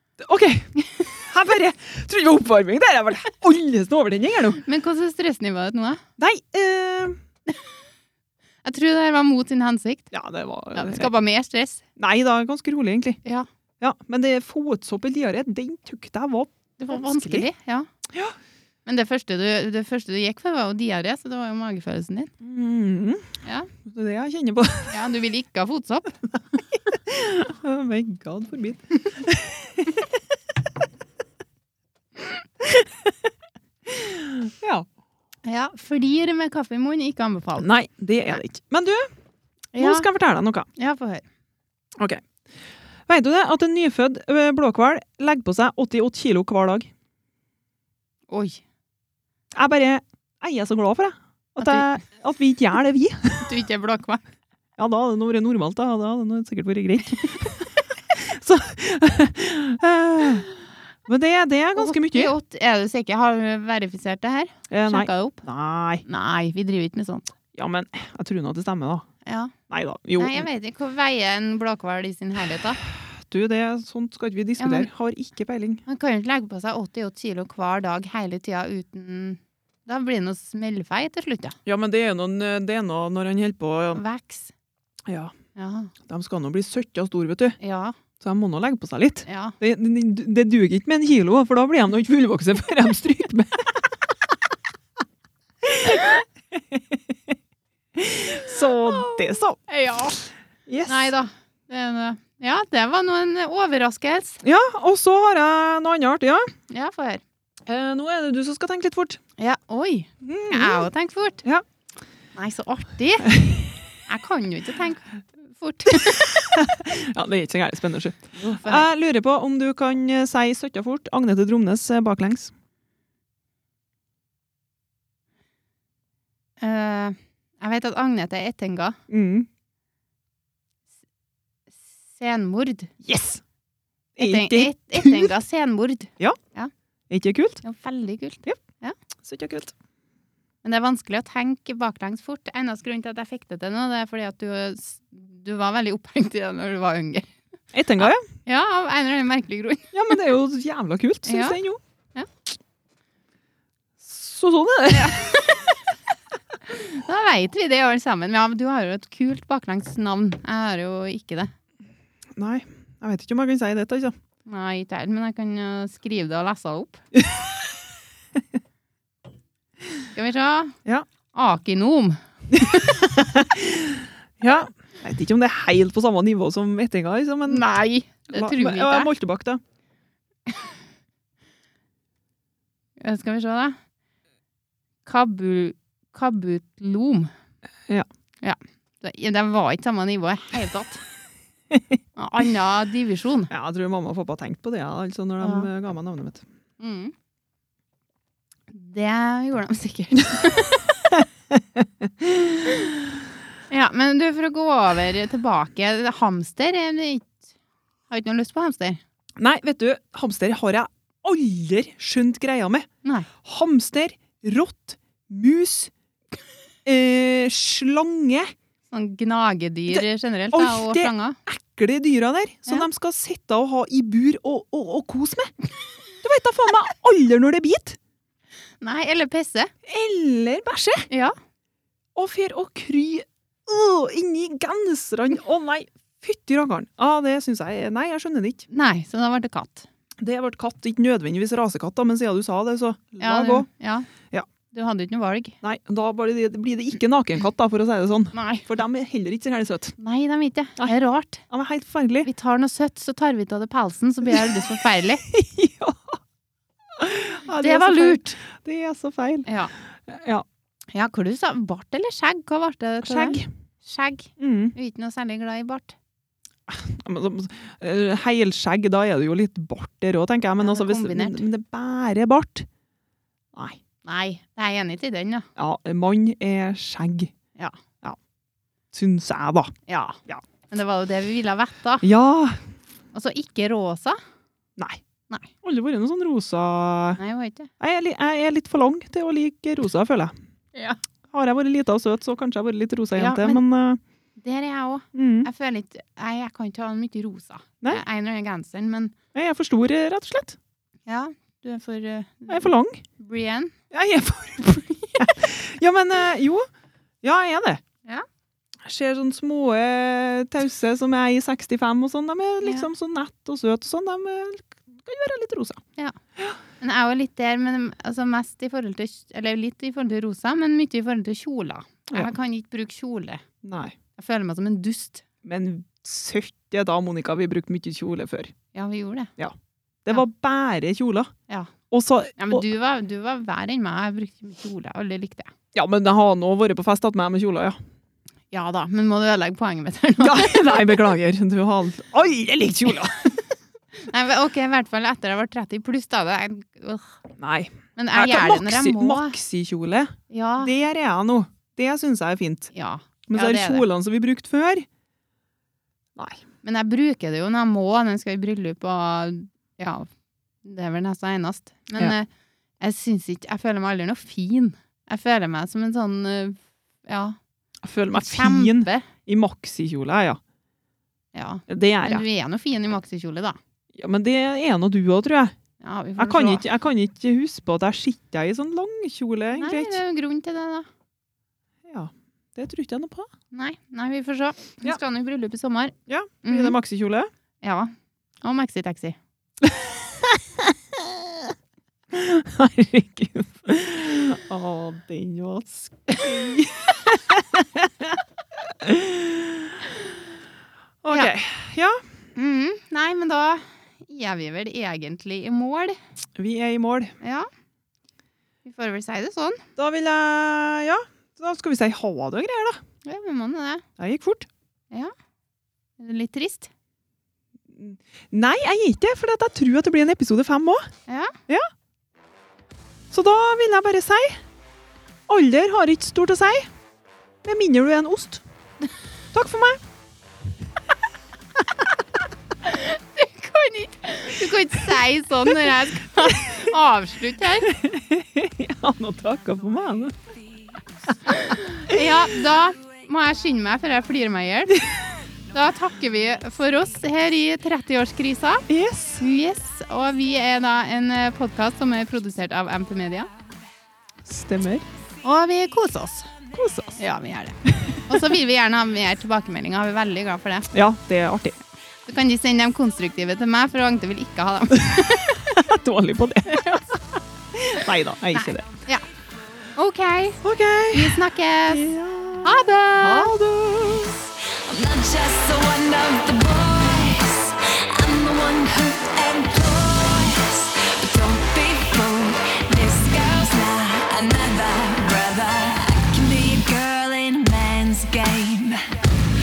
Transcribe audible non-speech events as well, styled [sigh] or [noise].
OK. Jeg bare trodde det var oppvarming. Der er vel alles noe overtenning her nå. Men hvordan er stressnivået nå? da? Nei eh, Jeg tror det her var mot sin hensikt. Ja, det var Ja, det Skapa mer stress. Nei da, ganske rolig, egentlig. Ja. Ja, Men det fotsopp eller diaré, den tykte jeg var Det var vanskelig. Ja. Ja. Men det første, du, det første du gikk for, var jo diaré, så det var jo magefølelsen din. mm, Ja. Det er det jeg kjenner på. [laughs] Ja, Du ville ikke ha fotsopp. Oh my god forbid. [laughs] ja. Ja, Flir med kaffe i munnen, ikke anbefalt. Nei, det er det ikke. Men du, nå Ja, skal jeg fortelle deg noe. ja få høre. Vet du det at en nyfødt ø, blåhval legger på seg 88 kilo hver dag? Oi. Jeg bare jeg er så glad for det. At, At jeg, at vi ikke gjør det, vi. Du ikke er blåkva. Ja, da hadde det vært normalt, da. Da hadde det sikkert vært greit. [laughs] så eh, Men det, det er ganske mye. 88, Er du sikker? Har du verifisert det her? Eh, nei. Sjekka det opp? nei. Nei, vi driver ikke med sånt. Ja, men jeg tror nå at det stemmer, da. Ja. Nei da. Jo, Nei, jeg vet ikke hva veier en blåkval i sin herlighet, da. du, det sånt skal ikke vi Ja, men- diskutere. Har ikke peiling. Man kan jo ikke legge på seg 88 kilo hver dag hele tida uten Da blir det noe smellfei til slutt, ja. Ja, men det er noen, eh, det er noe når han holder på Veks. Ja, Ja. de skal nå bli søkka store, vet du. Ja. Så de må nå legge på seg litt. Ja. Det, det, det duger ikke med en kilo, for da blir de nå ikke fullvokse før de stryker med. så det, så. Yes. Nei da. Det er noe- Ja, det var nå en overraskelse. Ja, og så har jeg noe annet artig, ja. Ja, få høre. Eh, nå er det du som skal tenke litt fort. Ja, oi. Mm. Jeg òg tenker fort. Ja. Nei, så [laughs] artig. Jeg kan jo ikke tenke fort. Ja, det er ikke så gærent spennende. sjø. Hvorfor? Jeg lurer på om du kan eh, si søkka fort Agnete Dromnes eh, baklengs. Eh, jeg vet at Agnete Ettenga Mm. senmord. Yes! Er Etten- ikke- Et- Ettenga senmord. er ikke det kult? Det var veldig kult. Søkka kult. Men det er vanskelig å tenke baklengs fort. Eneste grunn til at jeg fikk det til nå, det er fordi at du, du var veldig opphengt i det når du var yngre. Ettenga, ja. Ja, av en eller annen merkelig grunn. Ja, men det er jo jævla kult, syns Ja. jeg jo. Ja. Så sånn er det. Da veit vi det alle sammen. Ja, men du har jo et kult baklengs navn. Jeg har jo ikke det. Nei, jeg vet ikke om jeg kan si dette, altså. Nei, ikke helt, men jeg kan jo skrive det og lese det opp. [laughs] Skal vi se. Ja. Akinom. Ja. Jeg vet ikke om det er helt på samme nivå som ettinga, altså, men Nei, det Ma- tror vi ma- ikke. ja, Moltebakk, da. Eh, Skal vi se, da. Kabu, kabutlom. Ja. ja. Det, det var ikke samme nivå i det hele tatt. [laughs] Anna divisjon. Ja, jeg tror mamma og pappa tenkte på det ja, altså, når de eh, ga meg navnet mitt. Mm. Det gjorde de sikkert. [laughs] ja, men du, for å gå over tilbake Hamster er det ikke Har ikke noe lyst på hamster? Nei, vet du, hamster har jeg aldri skjønt greia med. Nei. Hamster, rått, mus, eh, slange, Sånn gnagedyr generelt, Oi, da, og det- slanger. ekle dyra der, som Ja. de skal sitte og ha i bur og, og, og kose med. Du vet da faen meg aldri når det biter. Nei, eller pisse. Eller bæsje. Ja. Og fer og kry øh, inni genserne. Å nei, fytti rakkeren. Ja, det syns jeg Nei, jeg skjønner det ikke. Nei, så da ble det katt. Det ble katt, ikke nødvendigvis rasekatt, da, men siden du sa det, så la Ja, gå. du, ja. Ja. du hadde ikke noe valg. Nei, da bare, det- blir det ikke nakenkatt, da, for å si det sånn. Nei. For de er heller ikke så gærent søte. Nei, de vet det. Det er rart. De er helt forferdelige. Vi tar noe søtt, så tar vi ut av det pelsen, så blir det aldeles forferdelig. ja. Ja, Det er var så feil. lurt. Det er så feil. Ja. Ja. ja, hva du sa? Bart eller skjegg? Hva ble det? til det? Skjegg. Skjegg. Mm. Du er ikke noe særlig glad i bart. Ja, men så- eh, Heilskjegg, da er det jo litt bart der òg, tenker jeg. Men, Ja, det altså, er hvis, men kombinert. men det er bare bart. Nei. Nei, jeg er enig i den, ja. Ja, mann er skjegg. Ja. ja. Syns jeg, da. ja. Ja. Men det var jo det vi ville vite, da. Ja. Og så ikke rosa. Nei. Nei. Aldri vært noe sånn rosa Nei, hun er ikke det. jeg er, li jeg er litt for lang til å like rosa, føler jeg. Ja. Har jeg vært lita og søt, så kanskje jeg har vært litt rosa Ja, jente, men, Der er jeg òg. eh, mm. Jeg føler ikke Nei, jeg kan ikke ha mye rosa. Nei. Jeg er under genseren, men Nei, jeg er for stor, eh, rett og slett. ja, du er for uh, Jeg er for lang. Brienne. Jeg er for [laughs] Ja, men eh, jo. Ja, jeg er det. Ja. Jeg ser sånne små eh, tause som er i 65 og sånn. De er Ja. liksom så nett og søte og sånn. De eh, kan være litt rosa. Men jeg er jo litt der, men altså mest i forhold til Eller litt i forhold til rosa, men mye i forhold til kjoler. Jeg Ja. kan ikke bruke kjole. Nei. Jeg føler meg som en dust. Men søtte da, Monica, vi brukte mye kjole før. Ja, vi gjorde det. Ja. Det var bare kjoler. Ja. Og så, Ja, men og, du var, du var verre enn meg. Jeg brukte mye kjole. Alle likte det. ja, men jeg har nå vært på fest hatt med meg med [laughs] kjoler, ja. Ja da, men må du ødelegge poenget mitt her nå? [laughs] Nei, nei, beklager. Du har aldri likt kjoler. Nei, men ok, i hvert fall etter jeg var 30 pluss, da. Det er, øh, Nei. Men jeg Jeg gjør det når jeg maxi- må. Ah. Maxikjole. Ja. Der er jeg nå. Det syns jeg er fint. ja. Men Ja, så er det er det. kjolene som vi brukte før Nei. Men jeg bruker det jo når jeg må, når jeg skal i bryllup og Ja, det er vel nesten eneste. Men Ja. eh, jeg syns ikke Jeg føler meg aldri noe fin. Jeg føler meg som en sånn eh, Ja, Jeg føler meg fin kjempe. i maxikjole, ja. Ja. Det er Men jeg. du er nå fin i maxikjole, da. Ja, men det er nå du òg, tror jeg. Ja, vi får Jeg kan, se. ikke, jeg kan ikke huske på at jeg sitter i sånn langkjole, egentlig. Nei, det er jo grunn til det, da. Ja, det tror ikke jeg noe på. Nei, nei vi får se. Vi Ja. skal nå i bryllup i sommer. Ja, Blir det Mhm. [laughs] maxikjole? Ja. Og maxitaxi. Herregud. Å, den var skøy. [laughs] OK. Ja. Ja. Mhm. Nei, men da er vi vel egentlig i mål. vi er i mål. Ja. Vi får vel si det sånn. Da vil jeg Ja, da skal vi si ha det og greier, da. Ja, vi må nå det. Det gikk fort. Er det Litt trist. Nei, jeg gir ikke, for jeg tror at det blir en episode fem òg. Ja. Så da vil jeg bare si alder har ikke stort å si, med mindre du er en ost. Takk for meg. kan ikke, du kan ikke si sånn når jeg skal avslutte her. [laughs] Ja, nå takker jeg for meg. nå. Ja, da må jeg skynde meg før jeg flirer meg i hjel. Da takker vi for oss her i 30-årskrisa. Yes. Yes, og vi er da en podkast som er produsert av MP Media. Stemmer. Og vi koser oss. Kos oss. Ja, vi gjør det. Og så vil vi gjerne ha mer tilbakemeldinger. Vi er veldig glad for det. [laughs] Ja, det er artig. Så kan de sende dem konstruktive til meg, for Agnete vil ikke ha dem. Jeg er dårlig på [laughs] det. Nei da, jeg er ikke det. Ja. OK, OK. vi snakkes. Ja. Ha det! Ha det. I'm not just the one of the boys. I'm the one who employs. But don't be fooled. This girl's not another brother. I can be a girl in a man's game.